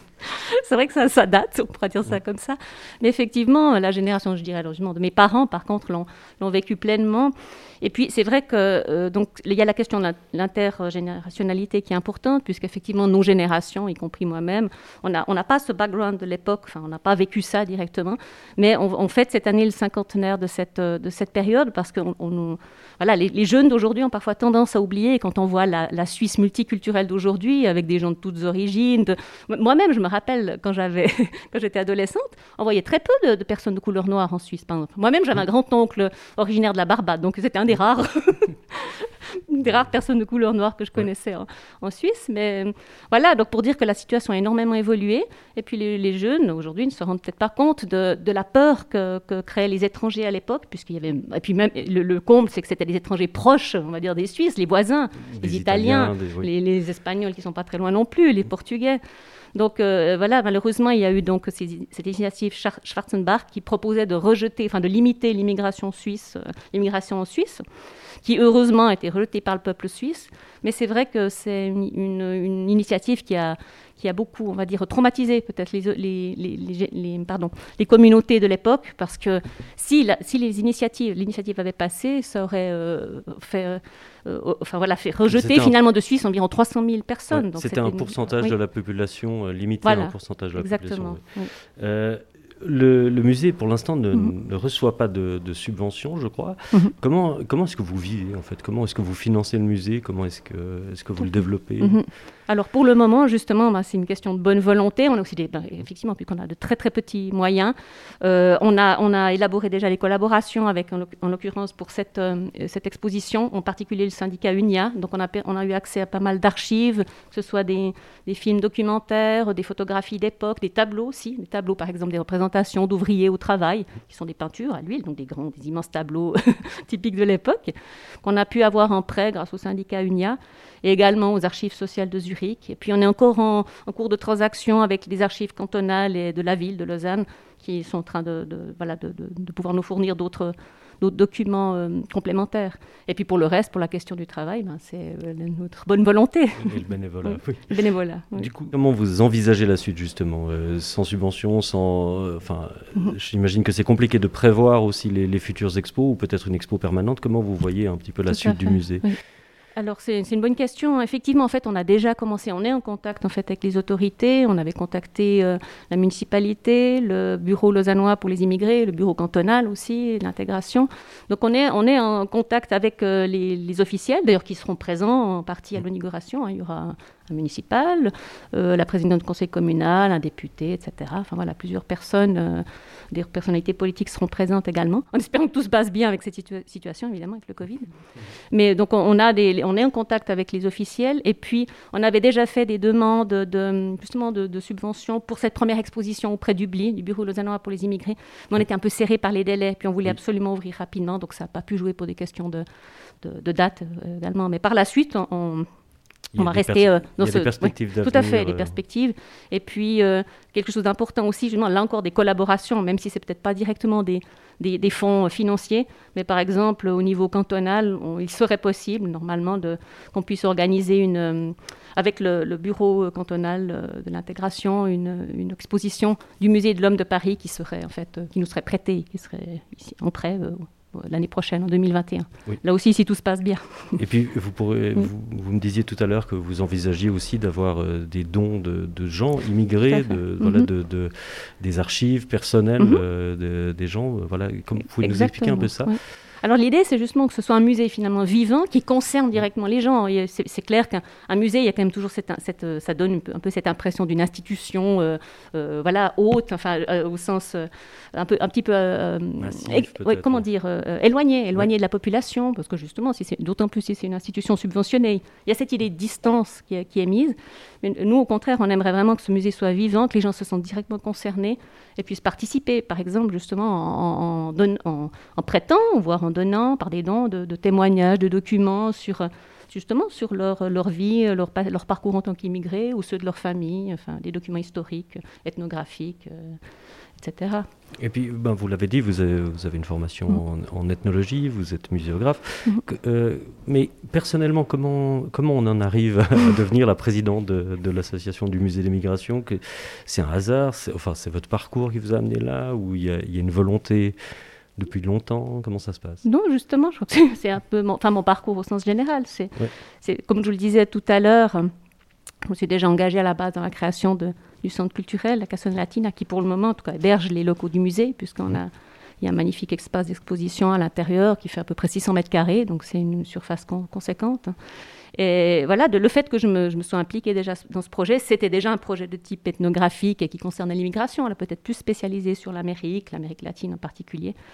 c'est vrai que ça, ça, date, on pourrait dire ça comme ça. Mais effectivement, la génération, je dirais, de mes parents, par contre, l'ont vécu pleinement. Et puis, c'est vrai que euh, donc il y a la question de l'intergénérationnalité qui est importante, puisqu'effectivement, nos générations, y compris moi-même, on n'a on pas ce background de l'époque, enfin, on n'a pas vécu ça directement, mais on, on, fête cette année le cinquantenaire de cette, de cette période, parce que on, voilà, les, jeunes d'aujourd'hui ont parfois tendance à oublier, quand on voit la, Suisse multiculturelle d'aujourd'hui, avec des gens de toutes origines, moi-même, je me rappelle, quand j'étais adolescente, on voyait très peu de, personnes de couleur noire en Suisse. Moi-même, j'avais un grand-oncle originaire de la Barbade, donc c'était un des rares, des rares personnes de couleur noire que je connaissais en, Suisse. Mais voilà, donc pour dire que la situation a énormément évolué. Et puis les, jeunes, aujourd'hui, ne se rendent peut-être pas compte de, la peur que, créaient les étrangers à l'époque, puisqu'il y avait... Et puis même, le, comble, c'est que c'était des étrangers proches, on va dire, des Suisses, les voisins, les Italiens, les, Espagnols qui sont pas très loin non plus, les Portugais. Donc euh, voilà, malheureusement, il y a eu donc cette initiative Schwarzenbach qui proposait de rejeter, enfin de limiter l'immigration suisse, euh, l'immigration en Suisse, qui heureusement a été rejetée par le peuple suisse. Mais c'est vrai que c'est une, initiative qui a, qui a beaucoup, on va dire, traumatisé peut-être les, les, les, pardon, les communautés de l'époque, parce que si, si les initiatives, l'initiative avait passé, ça aurait euh, fait, enfin voilà, fait rejeter finalement de Suisse environ 300 000 personnes. c'était un pourcentage de la population euh, limité, un pourcentage de la Exactement. population. Le, musée, pour l'instant, ne, mhm. reçoit pas de, subventions, je crois. Mhm. Comment, comment est-ce que vous vivez, en fait? Comment est-ce que vous financez le musée? Comment est-ce que, est que vous le développez? Mhm. Alors, pour le moment, justement, bah, c'est une question de bonne volonté. On a aussi des, bah, effectivement, puisqu'on a de très, très petits moyens, euh, on, a, on a élaboré déjà les collaborations avec, en l'occurrence, pour cette, euh, cette exposition, en particulier le syndicat UNIA. Donc, on a, on a eu accès à pas mal d'archives, que ce soit des, des films documentaires, des photographies d'époque, des tableaux aussi, des tableaux, par exemple, des représentations d'ouvriers au travail, qui sont des peintures à l'huile, donc des grands, des immenses tableaux typiques de l'époque, qu'on a pu avoir en prêt grâce au syndicat UNIA et également aux archives sociales de Zurich. Et puis on est encore en, cours de transaction avec les archives cantonales et de la ville de Lausanne, qui sont en train de, voilà, de, de pouvoir nous fournir d'autres documents euh, complémentaires. Et puis pour le reste, pour la question du travail, ben, c'est euh, notre bonne volonté. Et le bénévolat, oui. Le bénévolat, Du coup, comment vous envisagez la suite justement euh, Sans subvention, sans... Enfin, mhm. j'imagine que c'est compliqué de prévoir aussi les, les futures expos ou peut-être une expo permanente. Comment vous voyez un petit peu la suite du musée? Alors c'est une bonne question. Effectivement, en fait, on a déjà commencé, on est en contact en fait avec les autorités. On avait contacté euh, la municipalité, le bureau lausannois pour les immigrés, le bureau cantonal aussi, l'intégration. Donc on est, on est en contact avec euh, les, officiels, d'ailleurs qui seront présents en partie à l'inauguration. Hein. Il y aura municipal, euh, la présidente du conseil communal, un député, etc. Enfin voilà, plusieurs personnes, euh, des personnalités politiques seront présentes également, en espérant que tout se passe bien avec cette situation, évidemment, avec le Covid. Mais donc on, a des, on est en contact avec les officiels, et puis on avait déjà fait des demandes de, justement de, subventions pour cette première exposition auprès du BLI, du Bureau lausannois pour les immigrés. Mais on était un peu serré par les délais, puis on voulait absolument ouvrir rapidement, donc ça n'a pas pu jouer pour des questions de, de, date euh, également. Mais par la suite, on on va rester euh, dans ce. perspectives tout à fait, les euh. perspectives. Et puis, euh, quelque chose d'important aussi, justement, là encore, des collaborations, même si c'est peut-être pas directement des, des, fonds financiers, mais par exemple, au niveau cantonal, il serait possible, normalement, qu'on puisse organiser une, avec le, bureau cantonal de l'intégration, une, une, exposition du musée de l'homme de Paris qui serait, en fait, qui nous serait prêtée, qui serait ici en prêt l'année prochaine, en 2021. Là aussi, si tout se passe bien. Et puis, vous, pourrez, vous, me disiez tout à l'heure que vous envisagiez aussi d'avoir euh, des dons de, gens immigrés, de, voilà, mhm. de, des archives personnelles mhm. euh, des gens. Euh, voilà, comme, vous pouvez nous expliquer un peu ça? Alors l'idée, c'est justement que ce soit un musée finalement vivant qui concerne directement les gens. C'est clair qu'un musée, il y a quand même toujours cette, cette ça donne un peu, cette impression d'une institution, euh, euh, voilà, haute, enfin euh, au sens un peu, un petit peu, comment dire, éloignée, éloignée de la population, parce que justement, si d'autant plus si c'est une institution subventionnée, il y a cette idée de distance qui, qui est mise. Mais nous, au contraire, on aimerait vraiment que ce musée soit vivant, que les gens se sentent directement concernés et puissent participer, par exemple, justement en, en, en, prêtant, voire en donnant, par des dons, de, témoignages, de documents sur justement sur leur, leur vie, leur, leur parcours en tant qu'immigrés ou ceux de leur famille, enfin des documents historiques, ethnographiques. Euh, et puis, ben, vous l'avez dit, vous avez, vous avez, une formation mm. en, ethnologie, vous êtes muséographe. Mm. Euh, mais personnellement, comment, comment on en arrive à devenir la présidente de, de l'association du musée des migrations C'est un hasard Enfin, c'est votre parcours qui vous a amené là Ou il y, y a, une volonté depuis longtemps Comment ça se passe? Non, justement, je crois que c'est un peu mon, enfin, mon parcours au sens général. C'est, comme je vous le disais tout à l'heure, je me suis déjà engagée à la base dans la création de, du centre culturel, la Cassone Latina, qui pour le moment, en tout cas, héberge les locaux du musée, puisqu'on a, il y a un magnifique espace d'exposition à l'intérieur qui fait à peu près 600 mètres carrés, donc c'est une surface conséquente. Et voilà, de, le fait que je me, je me, sois impliquée déjà dans ce projet, c'était déjà un projet de type ethnographique et qui concernait l'immigration, là peut-être plus spécialisé sur l'Amérique, l'Amérique latine en particulier.